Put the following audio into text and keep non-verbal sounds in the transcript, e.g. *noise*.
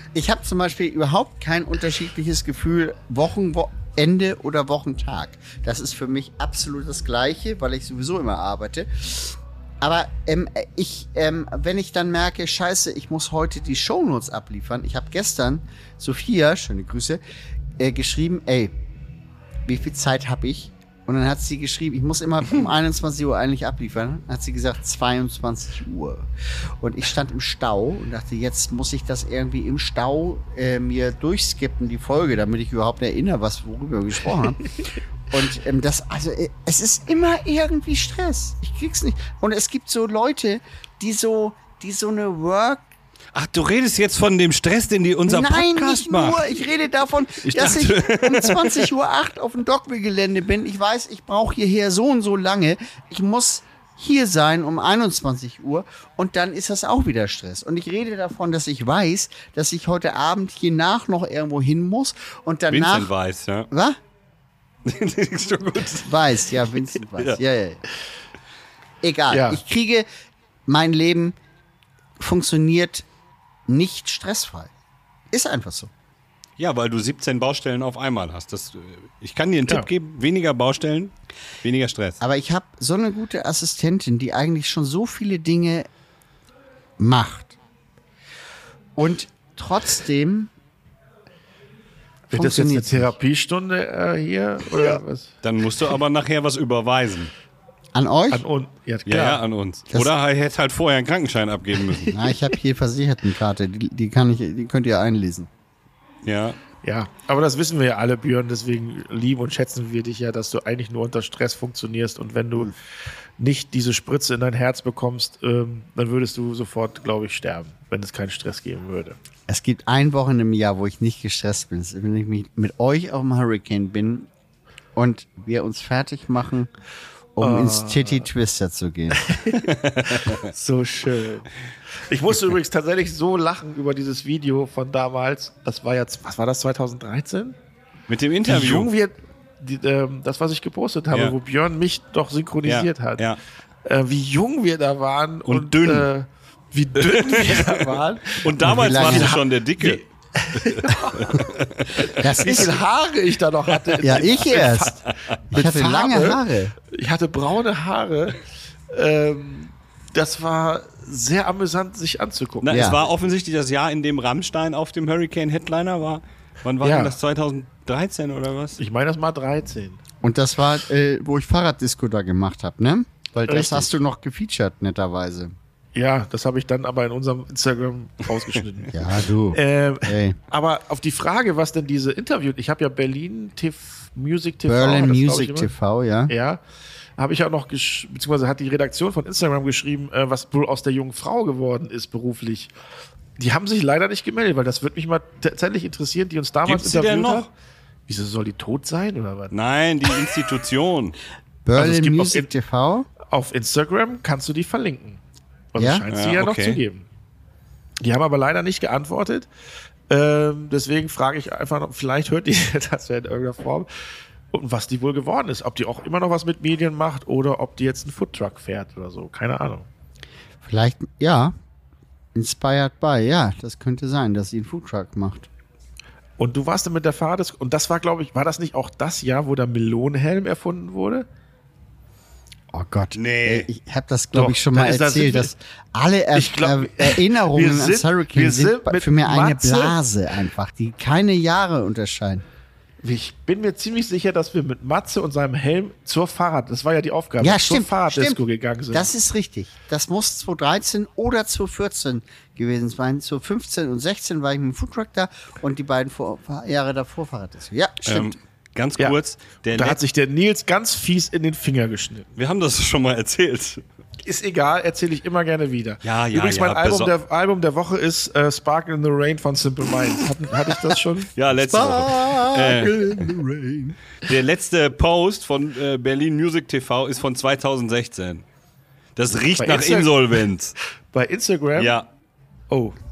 Ich habe zum Beispiel überhaupt kein unterschiedliches Gefühl, Wochenende oder Wochentag. Das ist für mich absolut das Gleiche, weil ich sowieso immer arbeite. Aber ähm, ich, ähm, wenn ich dann merke, scheiße, ich muss heute die Shownotes abliefern. Ich habe gestern Sophia, schöne Grüße, äh, geschrieben, ey, wie viel Zeit habe ich? Und dann hat sie geschrieben, ich muss immer um *laughs* 21 Uhr eigentlich abliefern. Dann hat sie gesagt 22 Uhr. Und ich stand im Stau und dachte, jetzt muss ich das irgendwie im Stau äh, mir durchskippen, die Folge, damit ich überhaupt erinnere, was worüber wir gesprochen haben. *laughs* Und ähm, das, also äh, es ist immer irgendwie Stress. Ich krieg's nicht. Und es gibt so Leute, die so, die so eine Work Ach, du redest jetzt von dem Stress, den die unser Nein, Podcast nicht macht. nur. Ich rede davon, Ich dass dachte- ich um 20.08 Uhr auf dem Dockville-Gelände bin. Ich weiß, ich brauche hierher so und so lange. Ich muss hier sein um 21 Uhr und dann ist das auch wieder Stress. Und ich rede davon, dass ich weiß, dass ich heute Abend hier nach noch irgendwo hin muss und danach... Vincent weiß, ja. Was? schon gut. Weiß, ja, Vincent weiß. Ja. Ja, ja, ja. Egal. Ja. Ich kriege, mein Leben funktioniert nicht stressfrei. Ist einfach so. Ja, weil du 17 Baustellen auf einmal hast. Das, äh, ich kann dir einen Ja. Tipp geben: weniger Baustellen, weniger Stress. Aber ich habe so eine gute Assistentin, die eigentlich schon so viele Dinge macht. Und trotzdem Wird das jetzt eine. Therapiestunde äh, hier? Oder was? Dann musst du aber nachher was überweisen. An euch. An uns. Ja, Ja, ja, an uns. Das- Oder er hätte halt vorher einen Krankenschein abgeben müssen. *laughs* Na, ich habe hier Versichertenkarte, die, die kann ich, die könnt ihr einlesen. ja. Ja, aber das wissen wir ja alle, Björn. Deswegen lieben und schätzen wir dich ja, dass du eigentlich nur unter Stress funktionierst. Und wenn du nicht diese Spritze in dein Herz bekommst, ähm, dann würdest du sofort, glaube ich, sterben, wenn es keinen Stress geben würde. Es gibt ein Wochen im Jahr, wo ich nicht gestresst bin. Ist, Wenn ich mich mit euch auf dem Hurricane bin und wir uns fertig machen, um ins Titty Twister zu gehen. *laughs* So schön. Ich musste übrigens tatsächlich so lachen über dieses Video von damals. Das war jetzt, was war das, 2013? Mit dem Wie Interview. jung wir, die, ähm, das, was ich gepostet habe, Ja. wo Björn mich doch synchronisiert ja, hat. Ja. Äh, wie jung wir da waren Und dünn. Äh, wie dünn wir da waren. *laughs* Und damals Wie warst du schon der Dicke. *laughs* Das Wie ist, viele Haare ich da noch hatte. ja, ich erst. Ich mit hatte lange Farbe. Haare. Ich hatte braune Haare. Ähm, das war sehr amüsant, sich anzugucken. Na, Ja. Es war offensichtlich das Jahr, in dem Rammstein auf dem Hurricane Headliner war. Wann war Ja. denn das? 2013 oder was? Ich meine, das mal 13. Und das war, äh, wo ich Fahrraddisco da gemacht habe, ne? Weil das Richtig. hast du noch gefeatured, netterweise. Ja, das habe ich dann aber in unserem Instagram rausgeschnitten. *laughs* Ja, du. ähm, Ey. aber auf die Frage, was denn diese Interview, ich habe ja Berlin TV, Music TV. Berlin das, Music immer. TV, ja. Ja, habe ich auch noch, gesch beziehungsweise hat die Redaktion von Instagram geschrieben, äh, was wohl aus der jungen Frau geworden ist beruflich. Die haben sich leider nicht gemeldet, weil das würde mich mal tatsächlich interessieren, die uns damals Gibt's denn interviewt noch? hat. Wieso soll die tot sein oder was? Nein, die Institution. Berlin Also es gibt auf Music in- TV. Auf Instagram kannst du die verlinken. Also Ja? scheint sie Ja, ja noch okay. zu geben. Die haben aber leider nicht geantwortet. Ähm, deswegen frage ich einfach noch, vielleicht hört die *laughs* das ja in irgendeiner Form. Und was die wohl geworden ist. Ob die auch immer noch was mit Medien macht oder ob die jetzt einen Foodtruck fährt oder so. Keine Ahnung. Vielleicht, ja. Inspired by, ja, das könnte sein, dass sie einen Foodtruck macht. Und du warst dann mit der Fahrrad und das war, glaube ich, war das nicht auch das Jahr, wo der Melonenhelm erfunden wurde? Oh Gott. Nee. Ey, Ich habe das, glaube ich, schon mal da sind erzählt, wir- dass alle er Ich glaub, er Erinnerungen wir an sind- Hurricane sind, sind für mir eine Matze- Blase einfach, die keine Jahre unterscheiden. Ich bin mir ziemlich sicher, dass wir mit Matze und seinem Helm zur Fahrrad, das war ja die Aufgabe, Ja, zur stimmt. Fahrraddisco stimmt. gegangen sind. Das ist richtig. Das muss 2013 oder 2014 gewesen sein. 2015 und 16 war ich mit dem Foodtruck da und die beiden vor, Jahre davor Fahrraddisco. Ja, ähm, stimmt. Ganz Ja. kurz. Der da hat sich der Nils ganz fies in den Finger geschnitten. wir haben das schon mal erzählt. Ist egal, erzähle ich immer gerne wieder. Ja, ja, Übrigens, ja, mein Album beso- der, Album der Woche ist äh, Sparkle in the Rain von Simple Minds. Hatten, hatte ich das schon? *laughs* Ja, letzte Woche. Äh, in the rain. der letzte Post von äh, Berlin Music TV ist von 2016. Das riecht Bei nach Insta- Insolvenz. *laughs* Bei Instagram? Ja. Oh.